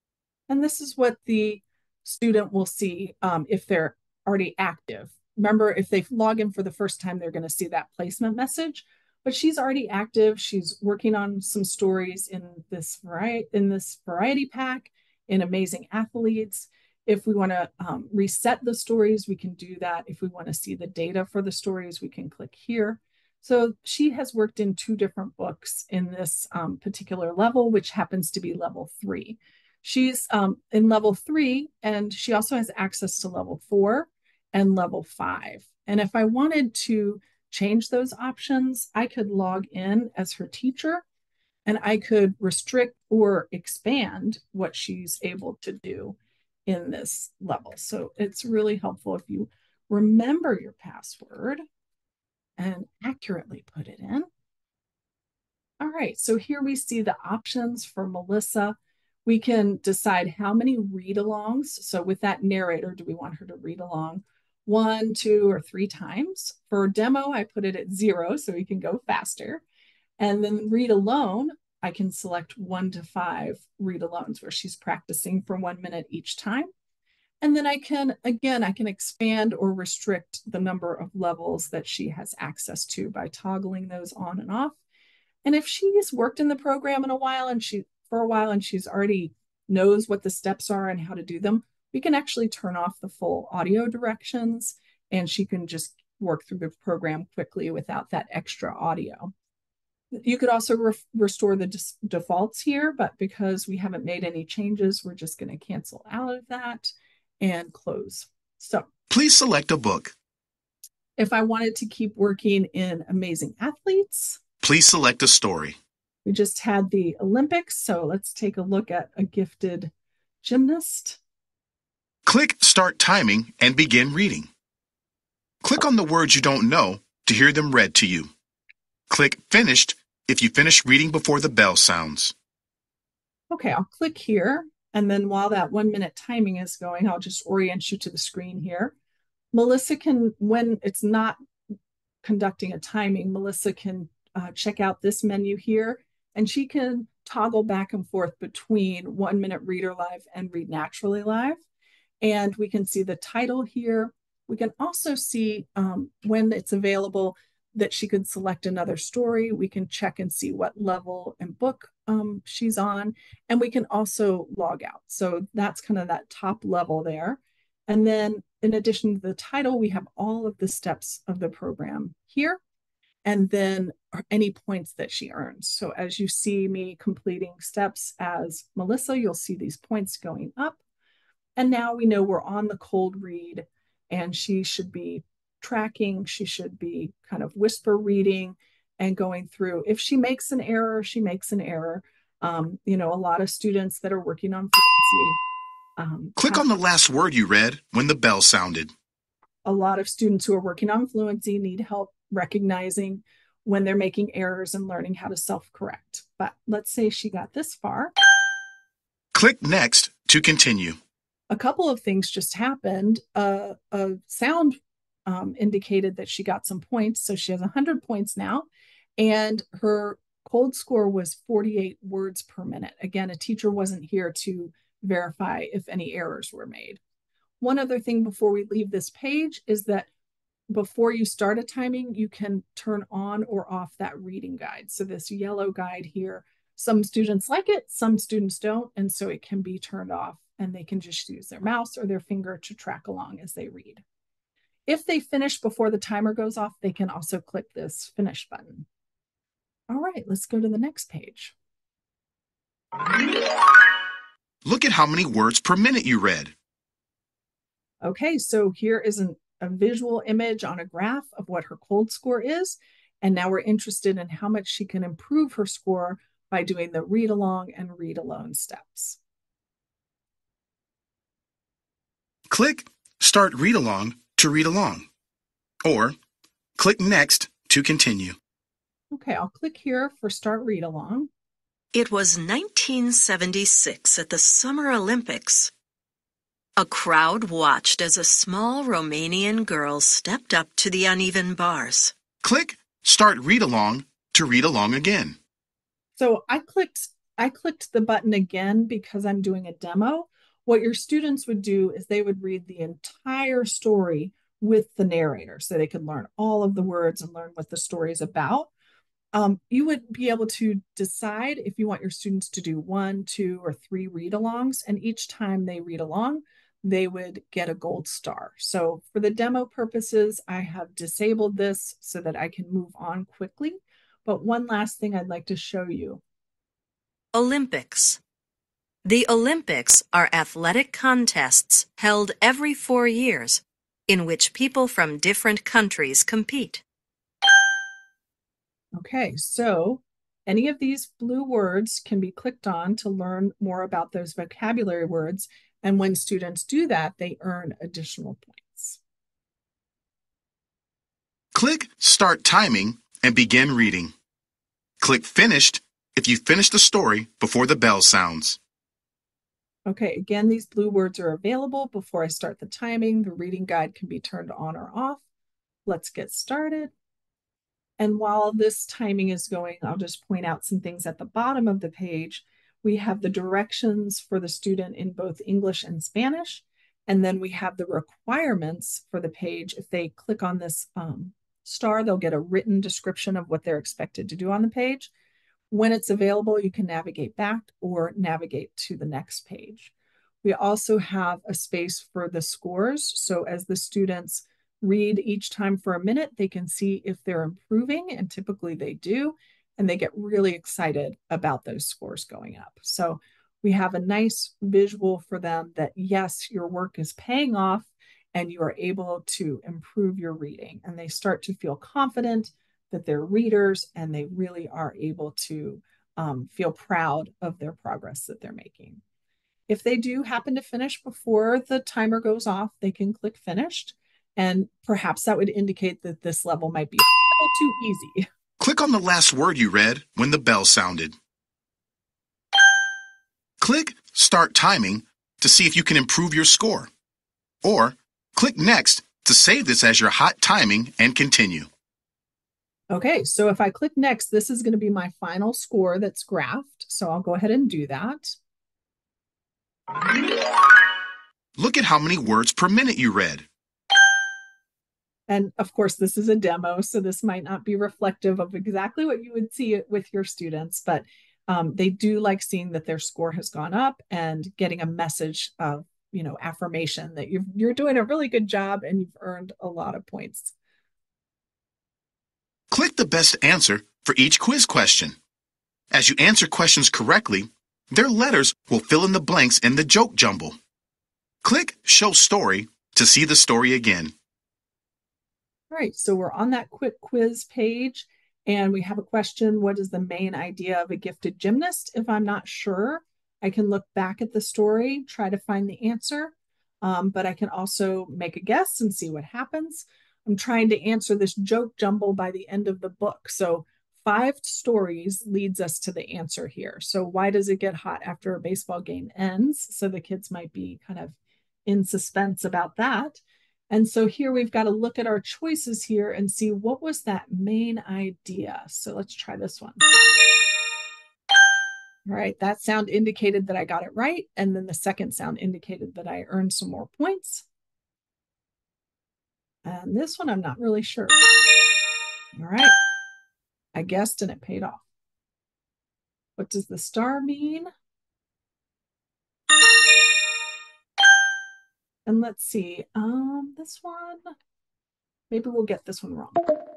And this is what the student will see um, if they're already active. Remember, if they log in for the first time, they're going to see that placement message. But she's already active. She's working on some stories in this variety in this variety pack in Amazing Athletes. If we want to um, reset the stories, we can do that. If we want to see the data for the stories, we can click here. So she has worked in two different books in this um, particular level, which happens to be level three. She's um, in level three, and she also has access to level four and level five. And if I wanted to change those options, I could log in as her teacher and I could restrict or expand what she's able to do in this level. So it's really helpful if you remember your password and accurately put it in. All right, so here we see the options for Melissa we can decide how many read alongs. So, with that narrator, do we want her to read along one, two, or three times? For demo, I put it at zero so we can go faster. And then read alone, I can select one to five read alones where she's practicing for one minute each time. And then I can, again, I can expand or restrict the number of levels that she has access to by toggling those on and off. And if she's worked in the program in a while and she for a while and she's already knows what the steps are and how to do them, we can actually turn off the full audio directions and she can just work through the program quickly without that extra audio. You could also re restore the defaults here, but because we haven't made any changes, we're just going to cancel out of that and close. So please select a book. If I wanted to keep working in Amazing Athletes, please select a story. We just had the Olympics, so let's take a look at a gifted gymnast. Click Start Timing and begin reading. Click on the words you don't know to hear them read to you. Click Finished if you finish reading before the bell sounds. Okay, I'll click here. And then while that one minute timing is going, I'll just orient you to the screen here. Melissa can, when it's not conducting a timing, Melissa can uh, check out this menu here and she can toggle back and forth between one minute reader live and read naturally live. And we can see the title here. We can also see um, when it's available that she could select another story. We can check and see what level and book um, she's on. And we can also log out. So that's kind of that top level there. And then in addition to the title, we have all of the steps of the program here and then any points that she earns. So as you see me completing steps as Melissa, you'll see these points going up. And now we know we're on the cold read and she should be tracking, she should be kind of whisper reading and going through. If she makes an error, she makes an error. Um, you know, a lot of students that are working on fluency. Um, Click on the last word you read when the bell sounded. A lot of students who are working on fluency need help recognizing when they're making errors and learning how to self correct. But let's say she got this far. Click Next to continue. A couple of things just happened. Uh, a sound um, indicated that she got some points. So she has 100 points now. And her cold score was 48 words per minute. Again, a teacher wasn't here to verify if any errors were made. One other thing before we leave this page is that before you start a timing, you can turn on or off that reading guide. So this yellow guide here, some students like it, some students don't, and so it can be turned off and they can just use their mouse or their finger to track along as they read. If they finish before the timer goes off, they can also click this finish button. All right, let's go to the next page. Look at how many words per minute you read. Okay, so here is an, a visual image on a graph of what her cold score is. And now we're interested in how much she can improve her score by doing the read along and read alone steps. Click Start Read Along to read along, or click Next to continue. Okay, I'll click here for Start Read Along. It was 1976 at the Summer Olympics. A crowd watched as a small Romanian girl stepped up to the uneven bars. Click Start Read Along to read along again. So I clicked I clicked the button again because I'm doing a demo what your students would do is they would read the entire story with the narrator so they could learn all of the words and learn what the story is about. Um, you would be able to decide if you want your students to do one, two, or three read alongs. And each time they read along, they would get a gold star. So for the demo purposes, I have disabled this so that I can move on quickly. But one last thing I'd like to show you. Olympics. The Olympics are athletic contests held every four years in which people from different countries compete. Okay, so any of these blue words can be clicked on to learn more about those vocabulary words. And when students do that, they earn additional points. Click Start Timing and begin reading. Click Finished if you finish the story before the bell sounds. Okay, again, these blue words are available before I start the timing. The reading guide can be turned on or off. Let's get started. And while this timing is going, I'll just point out some things at the bottom of the page. We have the directions for the student in both English and Spanish. And then we have the requirements for the page. If they click on this um, star, they'll get a written description of what they're expected to do on the page. When it's available, you can navigate back or navigate to the next page. We also have a space for the scores. So as the students read each time for a minute, they can see if they're improving, and typically they do, and they get really excited about those scores going up. So we have a nice visual for them that yes, your work is paying off and you are able to improve your reading. And they start to feel confident that they're readers and they really are able to um, feel proud of their progress that they're making. If they do happen to finish before the timer goes off, they can click finished. And perhaps that would indicate that this level might be too easy. Click on the last word you read when the bell sounded. Click Start Timing to see if you can improve your score. Or click Next to save this as your hot timing and continue. Okay, so if I click next, this is going to be my final score that's graphed. So I'll go ahead and do that. Look at how many words per minute you read. And of course, this is a demo, so this might not be reflective of exactly what you would see with your students, but um, they do like seeing that their score has gone up and getting a message of, you know, affirmation that you're, you're doing a really good job and you've earned a lot of points. Click the best answer for each quiz question. As you answer questions correctly, their letters will fill in the blanks in the joke jumble. Click Show Story to see the story again. All right, so we're on that quick quiz page and we have a question What is the main idea of a gifted gymnast? If I'm not sure, I can look back at the story, try to find the answer, um, but I can also make a guess and see what happens. I'm trying to answer this joke jumble by the end of the book. So five stories leads us to the answer here. So why does it get hot after a baseball game ends? So the kids might be kind of in suspense about that. And so here we've got to look at our choices here and see what was that main idea. So let's try this one. All right, that sound indicated that I got it right. And then the second sound indicated that I earned some more points. And this one, I'm not really sure. All right. I guessed and it paid off. What does the star mean? And let's see, um, this one, maybe we'll get this one wrong.